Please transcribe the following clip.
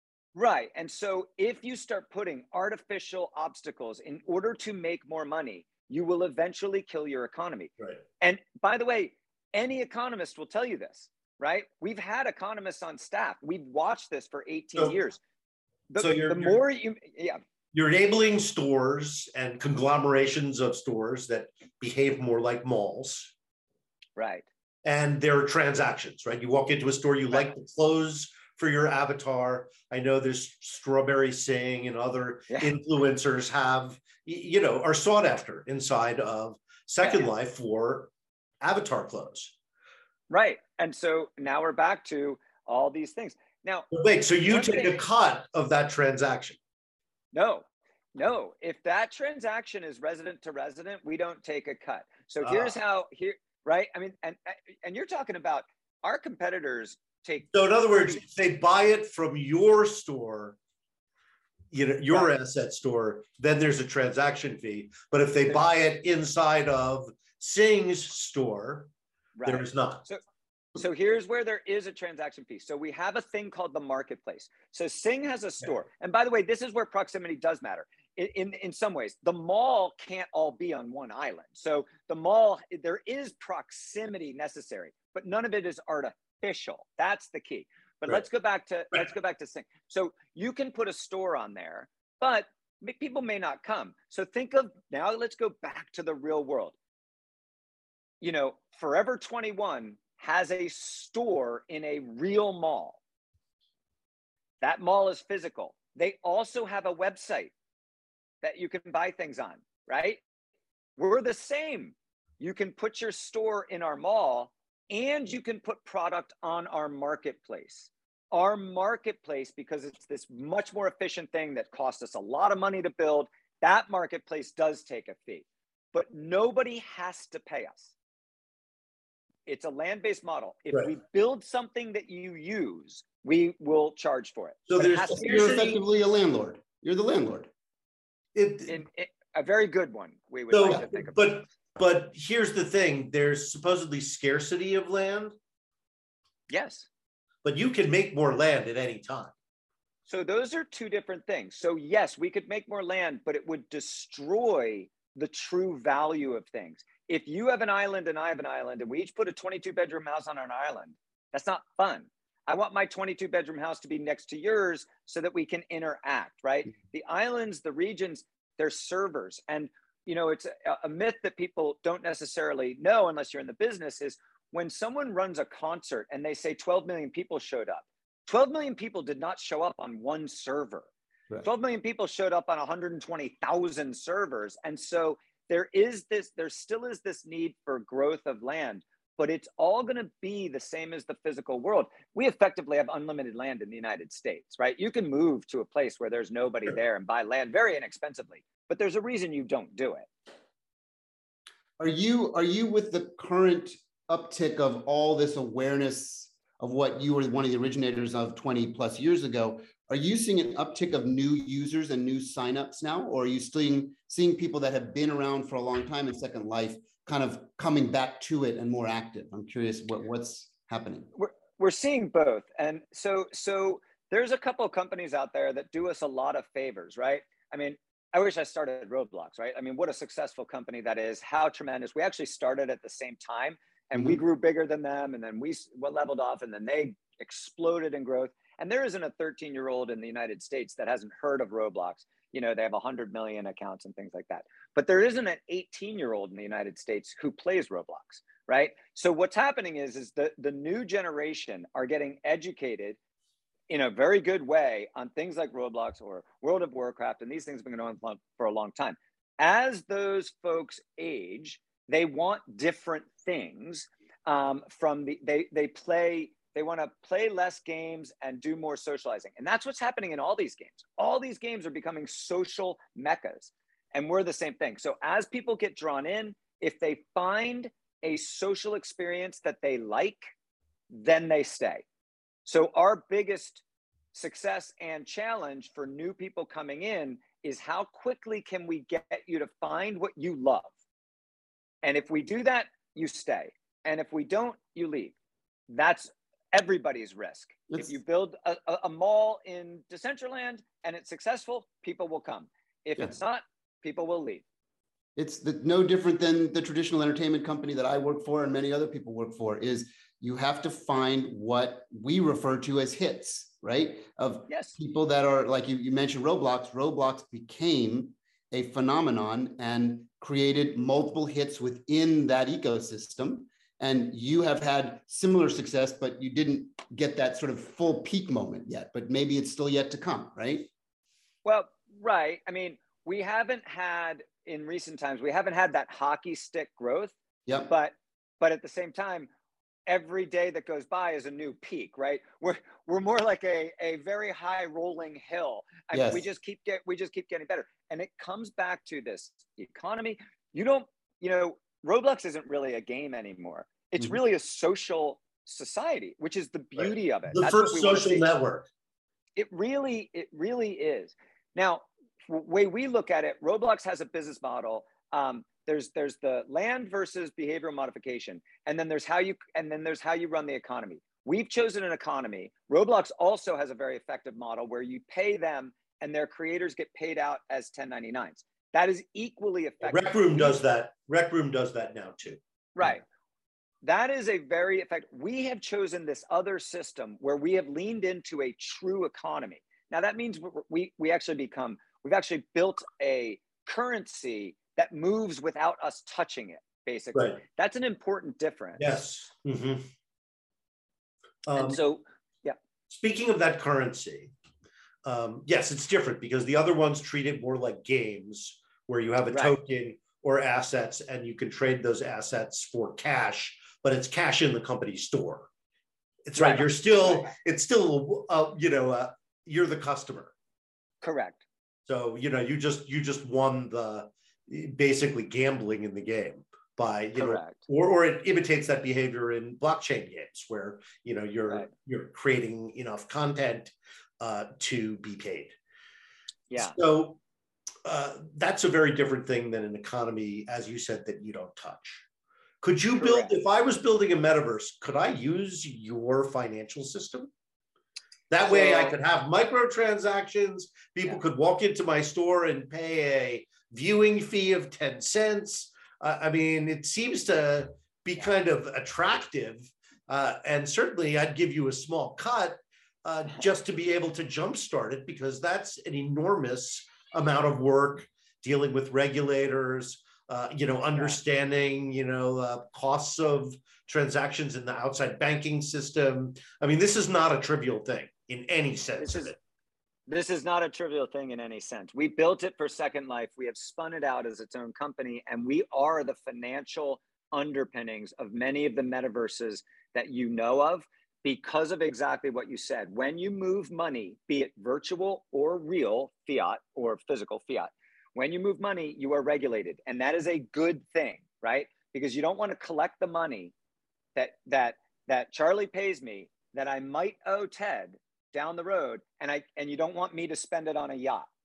Right. And so if you start putting artificial obstacles in order to make more money, you will eventually kill your economy. Right. And by the way, any economist will tell you this, right? We've had economists on staff. We've watched this for 18 so, years. The, so you're, the more you, yeah. You're enabling stores and conglomerations of stores that behave more like malls. Right. And there are transactions, right? You walk into a store, you right. like the clothes for your avatar. I know there's Strawberry Singh and other yeah. influencers have, you know, are sought after inside of Second yeah. Life for avatar clothes. Right. And so now we're back to all these things. Now, wait, so you take thing, a cut of that transaction? No, no. If that transaction is resident to resident, we don't take a cut. So here's ah. how here, right? I mean, and and you're talking about our competitors take. So in other words, if they buy it from your store, you know, your right. asset store, then there's a transaction fee. But if they buy it inside of Singh's store, right. there is not. So, so here's where there is a transaction fee. So we have a thing called the marketplace. So Singh has a store. And by the way, this is where proximity does matter. In, in, in some ways, the mall can't all be on one island. So the mall, there is proximity necessary, but none of it is artificial. That's the key. But right. let's go back to let's go back to Singh. So you can put a store on there, but people may not come. So think of now. Let's go back to the real world you know, Forever 21 has a store in a real mall. That mall is physical. They also have a website that you can buy things on, right? We're the same. You can put your store in our mall and you can put product on our marketplace. Our marketplace, because it's this much more efficient thing that costs us a lot of money to build, that marketplace does take a fee, but nobody has to pay us. It's a land based model. If right. we build something that you use, we will charge for it. So there's, you're effectively a landlord. You're the landlord. It, in, in, a very good one. We would so, like to think of. But but here's the thing: there's supposedly scarcity of land. Yes. But you can make more land at any time. So those are two different things. So yes, we could make more land, but it would destroy the true value of things. If you have an island and I have an island, and we each put a 22 bedroom house on an island, that's not fun. I want my 22 bedroom house to be next to yours so that we can interact, right? Mm-hmm. The islands, the regions, they're servers. And, you know, it's a, a myth that people don't necessarily know unless you're in the business is when someone runs a concert and they say 12 million people showed up, 12 million people did not show up on one server. Right. 12 million people showed up on 120,000 servers. And so there is this, there still is this need for growth of land but it's all going to be the same as the physical world. We effectively have unlimited land in the United States, right? You can move to a place where there's nobody there and buy land very inexpensively, but there's a reason you don't do it. Are you are you with the current uptick of all this awareness of what you were one of the originators of 20 plus years ago? Are you seeing an uptick of new users and new signups now, or are you seeing seeing people that have been around for a long time in Second Life kind of coming back to it and more active? I'm curious what, what's happening. We're, we're seeing both. And so, so there's a couple of companies out there that do us a lot of favors, right? I mean, I wish I started Roblox, right? I mean, what a successful company that is. How tremendous. We actually started at the same time and mm-hmm. we grew bigger than them. And then we leveled off and then they exploded in growth. And there isn't a 13 year old in the United States that hasn't heard of Roblox you know they have 100 million accounts and things like that but there isn't an 18 year old in the united states who plays roblox right so what's happening is is the the new generation are getting educated in a very good way on things like roblox or world of warcraft and these things have been going on for a long time as those folks age they want different things um, from the they they play they want to play less games and do more socializing. And that's what's happening in all these games. All these games are becoming social meccas. And we're the same thing. So as people get drawn in, if they find a social experience that they like, then they stay. So our biggest success and challenge for new people coming in is how quickly can we get you to find what you love? And if we do that, you stay. And if we don't, you leave. That's everybody's risk. It's, if you build a, a, mall in Decentraland and it's successful, people will come. If yeah. it's not, people will leave. It's the, no different than the traditional entertainment company that I work for and many other people work for is you have to find what we refer to as hits, right? Of yes. people that are like you, you mentioned Roblox. Roblox became a phenomenon and created multiple hits within that ecosystem and you have had similar success, but you didn't get that sort of full peak moment yet, but maybe it's still yet to come, right? Well, right. I mean, we haven't had in recent times, we haven't had that hockey stick growth. Yeah. But but at the same time, every day that goes by is a new peak, right? We're we're more like a, a very high rolling hill. I yes. mean, we just keep get we just keep getting better. And it comes back to this economy. You don't, you know, Roblox isn't really a game anymore. It's mm-hmm. really a social society, which is the beauty right. of it. The That's first social network. It really, it really is. Now, way we look at it, Roblox has a business model. Um, there's there's the land versus behavioral modification, and then there's how you and then there's how you run the economy. We've chosen an economy. Roblox also has a very effective model where you pay them and their creators get paid out as 1099s. That is equally effective. Rec Room does that. Rec Room does that now too. Right. That is a very effective. We have chosen this other system where we have leaned into a true economy. Now that means we we actually become we've actually built a currency that moves without us touching it. Basically, right. that's an important difference. Yes. Mm-hmm. Um, and so, yeah. Speaking of that currency, um, yes, it's different because the other ones treat it more like games where you have a right. token or assets and you can trade those assets for cash, but it's cash in the company store. It's right. right. You're still, it's still, uh, you know, uh, you're the customer. Correct. So, you know, you just, you just won the basically gambling in the game by you Correct. know or, or it imitates that behavior in blockchain games where you know you're right. you're creating enough content uh, to be paid yeah so uh, that's a very different thing than an economy as you said that you don't touch could you Correct. build if i was building a metaverse could i use your financial system that so, way i could have microtransactions people yeah. could walk into my store and pay a viewing fee of 10 cents uh, I mean, it seems to be kind of attractive. Uh, and certainly I'd give you a small cut uh, just to be able to jumpstart it because that's an enormous amount of work dealing with regulators, uh, you know, understanding, you know, uh, costs of transactions in the outside banking system. I mean, this is not a trivial thing in any sense. This is, this is not a trivial thing in any sense. We built it for Second Life. We have spun it out as its own company, and we are the financial underpinnings of many of the metaverses that you know of because of exactly what you said. When you move money, be it virtual or real fiat or physical fiat, when you move money, you are regulated. And that is a good thing, right? Because you don't want to collect the money that that that Charlie pays me that I might owe Ted down the road and I and you don't want me to spend it on a yacht.